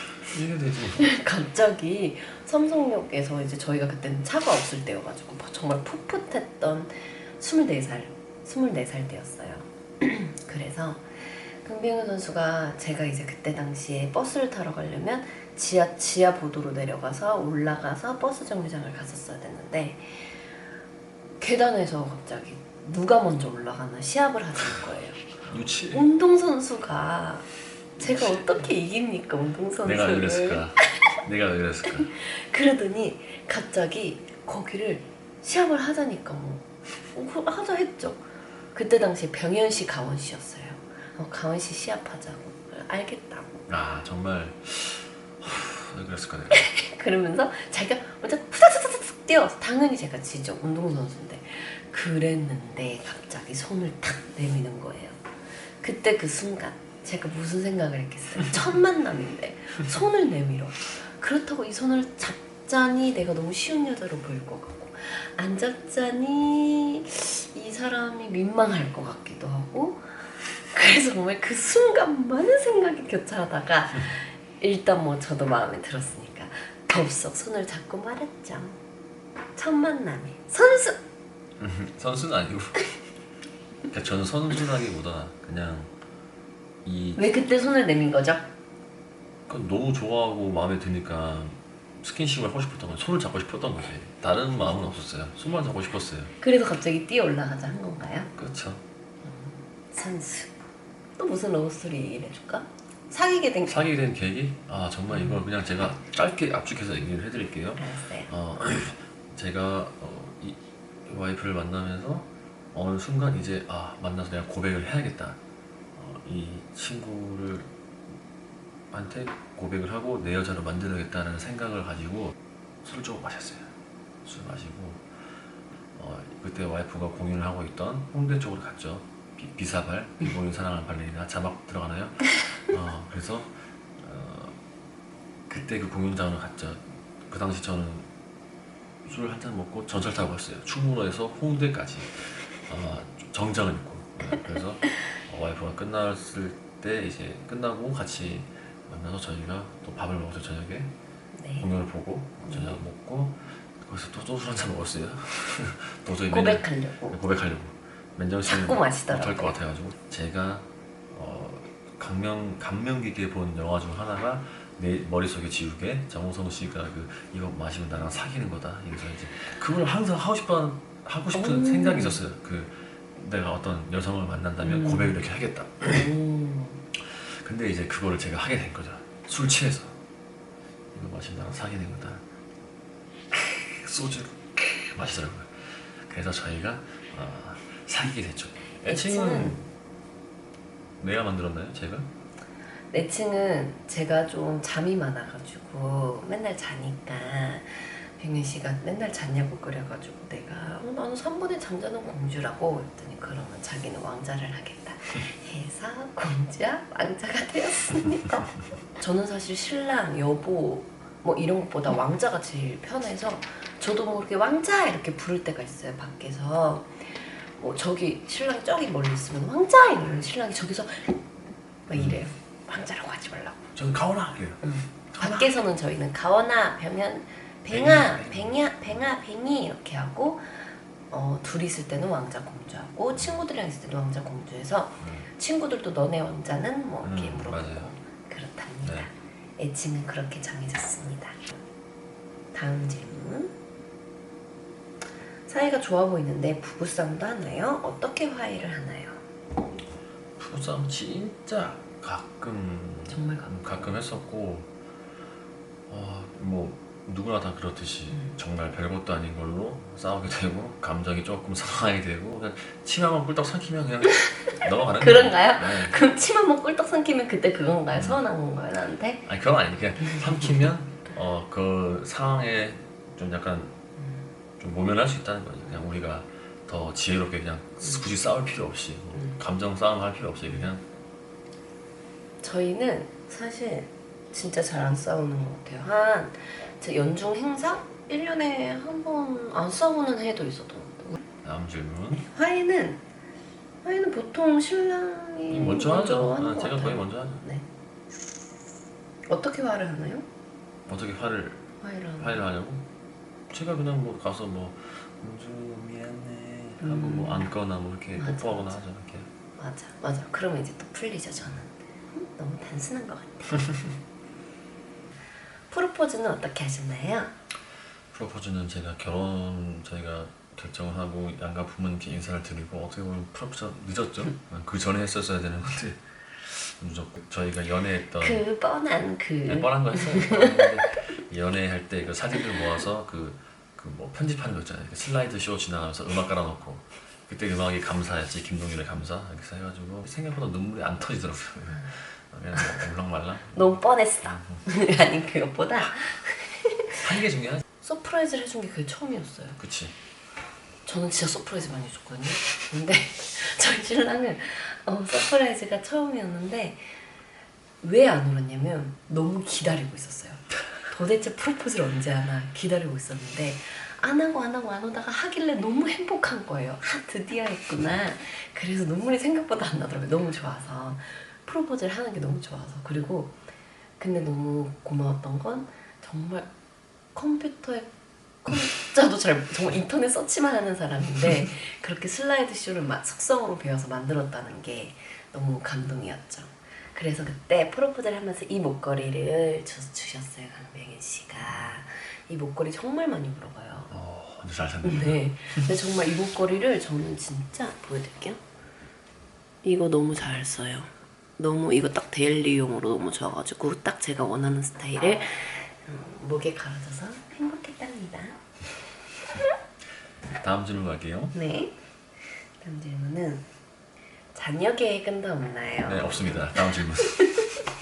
이게 되지. 갑자기 삼성역에서 이제 저희가 그때는 차가 없을 때여가지고 정말 풋풋했던 24살, 24살 때였어요. 그래서 강병현 선수가 제가 이제 그때 당시에 버스를 타러 가려면 지하 지하 보도로 내려가서 올라가서 버스 정류장을 갔었어야 됐는데 계단에서 갑자기 누가 먼저 올라가나 시합을 하자는 거예요. 유치. 운동 선수가 제가 어떻게 이깁니까 운동 선수를? 내가 왜 그랬을까? 내가 왜 그랬을까? 그러더니 갑자기 거기를 시합을 하자니까 뭐 어, 그- 하자 했죠. 그때 당시 병현 씨, 가원 씨였어요. 어, 가원 씨 시합하자고 알겠다고. 아 정말 하, 왜 그랬을까 내가. 그러면서 자기가 먼저 후다닥닥닥 뛰어서 당연히 제가 지죠 운동선수인데 그랬는데 갑자기 손을 탁 내미는 거예요. 그때 그 순간 제가 무슨 생각을 했겠어요? 첫 만남인데 손을 내밀어. 그렇다고 이 손을 잡자니 내가 너무 쉬운 여자로 보일 것 같고 안 잡자니 이 사람이 민망할 것 같기도 하고 그래서 정말 그 순간 많은 생각이 교차하다가 일단 뭐 저도 마음에 들었으니까 덥석 손을 잡고 말았죠. 첫 만남에 선수. 선수는 아니고. 그러니까 저는 선수라기보다 그냥 이 왜 그때 손을 내민 거죠? 그건 너무 좋아하고 마음에 드니까 스킨십을 하고 싶었던 거지. 손을 잡고 싶었던 거지. 다른 마음은 없었어요. 손만 잡고 싶었어요. 그래서 갑자기 뛰어 올라가자 한 건가요? 그렇죠. 선수. 또 무슨 러브스토리 얘기를 해줄까? 사귀게 된 사귀게 된 계기? 아 정말 이걸 그냥 제가 짧게 압축해서 얘기를 해드릴게요. 알았어요. 어, 제가 어, 이 와이프를 만나면서 어느 순간 이제 아 만나서 내가 고백을 해야겠다. 어, 이 친구를 한테 고백을 하고 내 여자로 만들어야겠다는 생각을 가지고 술을 조금 마셨어요. 술 마시고 어, 그때 와이프가 공연을 하고 있던 홍대 쪽으로 갔죠. 비, 비사발 비보인 사랑하는 발레리나 자막 들어가나요? 어, 그래서 어, 그때 그 공연장을 갔죠. 그 당시 저는 술 한 잔 먹고 전철 타고 갔어요. 충무로에서 홍대까지 어, 정장을 입고 네, 그래서 어, 와이프가 끝났을 때 이제 끝나고 같이 만나서 저희가 또 밥을 먹었죠 저녁에 네. 공연을 보고 저녁 먹고 거기서 또술 한잔 먹었어요. 도저히 고백하려고. 고백하려고 맨정 씨는 자꾸 마시더라고요. 못할 것 같아가지고 제가 어, 감명 감명 깊게 본 영화 중 하나가 내 머릿속에 지우개 정우성 씨가 그 이거 마시면 나랑 사귀는 거다. 이래서 이제 그걸 항상 하고 싶은 하고 싶은 오. 생각이 있었어요. 그 내가 어떤 여성을 만난다면 음. 고백을 이렇게 하겠다. 음. 근데 이제 그거를 제가 하게 된 거죠. 술 취해서. 이거 마시면 나랑 사귀는 거다. 소주 마시더라고요. 그래서 저희가 어, 사귀게 됐죠. 애칭은? 내가 만들었나요 제가? 애칭은 제가 좀 잠이 많아가지고 맨날 자니까 백윤 씨가 맨날 잤냐고 그래가지고 내가 어, 나는 3분의 잠자는 공주라고 했더니 그러면 자기는 왕자를 하겠다 해서 공주와 왕자가 되었습니다. 저는 사실 신랑, 여보 뭐 이런 것보다 왕자가 제일 편해서 저도 뭐 이렇게 왕자 이렇게 부를 때가 있어요 밖에서. 뭐 저기 신랑 저기 멀리 있으면 왕자 이러면 신랑이 저기서 막 이래요 왕자라고 하지 말라고 저는 가오나 그래요 밖에서는 저희는 가원아 벼면 뱅아 뱅이, 뱅이야 뱅아 뱅이 이렇게 하고 어, 둘이 있을 때는 왕자 공주하고 친구들이랑 있을 때는 왕자 공주해서 친구들도 너네 왕자는 뭐 이렇게 음, 물어보고 맞아요. 그렇답니다. 네. 애칭은 그렇게 정해졌습니다. 다음 질문. 사이가 좋아 보이는데 부부싸움도 하나요? 어떻게 화해를 하나요? 부부싸움 진짜 가끔 정말 가끔. 음, 가끔 했었고 어, 뭐 누구나 다 그렇듯이 음. 정말 별것도 아닌 걸로 싸우게 되고 감정이 조금 상하게 되고 그냥 치마만 꿀떡 삼키면 그냥 넘어가는 거예요. 그런가요? 네. 그럼 번 꿀떡 삼키면 그때 그건가요? 서운한 건가요 나한테? 아니 그건 아니 그냥 삼키면 어 그 상황에 좀 약간 좀 모면할 수 있다는 거죠. 그냥 우리가 더 지혜롭게 그냥 굳이 싸울 필요 없이 뭐 음. 감정 싸움 할 필요 없이 그냥 저희는 사실 진짜 잘 안 싸우는 것 같아요. 한, 제 연중 행사? 1년에 한 번 안 싸우는 해도 있었던 것 같아요. 다음 질문 화해는, 화해는 보통 신랑이 먼저 하죠. 하는 아, 것 제가 같아요. 거의 먼저 하죠. 네. 어떻게 화를 하나요? 어떻게 화를 화해를 하나요? 화해를 하냐고? 제가 그냥 뭐 가서 뭐 은주 미안해 하고 음. 뭐 안거나 뭐 이렇게 맞아, 뽀뽀하거나 맞아. 하죠 이렇게. 맞아, 맞아. 그러면 이제 또 풀리죠, 저는. 음, 너무 단순한 것 같아. 프로포즈는 어떻게 하셨나요? 프로포즈는 제가 결혼 저희가 결정을 하고 양가 부모님께 인사를 드리고 어떻게 보면 프로포즈 늦었죠. 그 전에 했었어야 되는 건데 저희가 연애했던 그 뻔한 그. 네, 뻔한 거 했어요. 근데 연애할 때 그 사진들 모아서 그 그 뭐 편집하는 거 있잖아요. 그 슬라이드 쇼 지나가면서 음악 깔아놓고 그때 음악이 감사였지 김동률의 감사 이렇게 해가지고 생각보다 눈물이 안 터지더라고요. 그냥 울랑말랑 너무 뻔했어. 아니, 그것보다 한개 중요하지. 서프라이즈를 해준 게 그게 처음이었어요. 그치. 저는 진짜 서프라이즈 많이 해줬거든요. 근데 저희 신랑은 어, 서프라이즈가 처음이었는데 왜 안 울었냐면 너무 기다리고 있었어요. 도대체 프로포즈를 언제 하나 기다리고 있었는데 안 하고 안 하고 안 오다가 하길래 너무 행복한 거예요. 아 드디어 했구나. 그래서 눈물이 생각보다 안 나더라고요. 너무 좋아서 프로포즈를 하는 게 너무 좋아서 그리고 근데 너무 고마웠던 건 정말 컴퓨터에 컴퓨터도 잘 정말 인터넷 서치만 하는 사람인데 그렇게 슬라이드 쇼를 막 숙성으로 배워서 만들었다는 게 너무 감동이었죠. 그래서 그때 프로포즈를 하면서 이 목걸이를 주, 주셨어요 강병인 씨가 이 목걸이 정말 많이 물어봐요. 어, 아주 잘 샀네. 네. 근데 정말 이 목걸이를 저는 진짜 보여드릴게요. 이거 너무 잘 써요. 너무 이거 딱 데일리용으로 너무 좋아가지고 딱 제가 원하는 스타일을 음, 목에 걸어줘서 행복했답니다. 다음 질문 갈게요. 네. 다음 질문은 자녀 계획은 더 없나요? 네 없습니다. 다음 질문.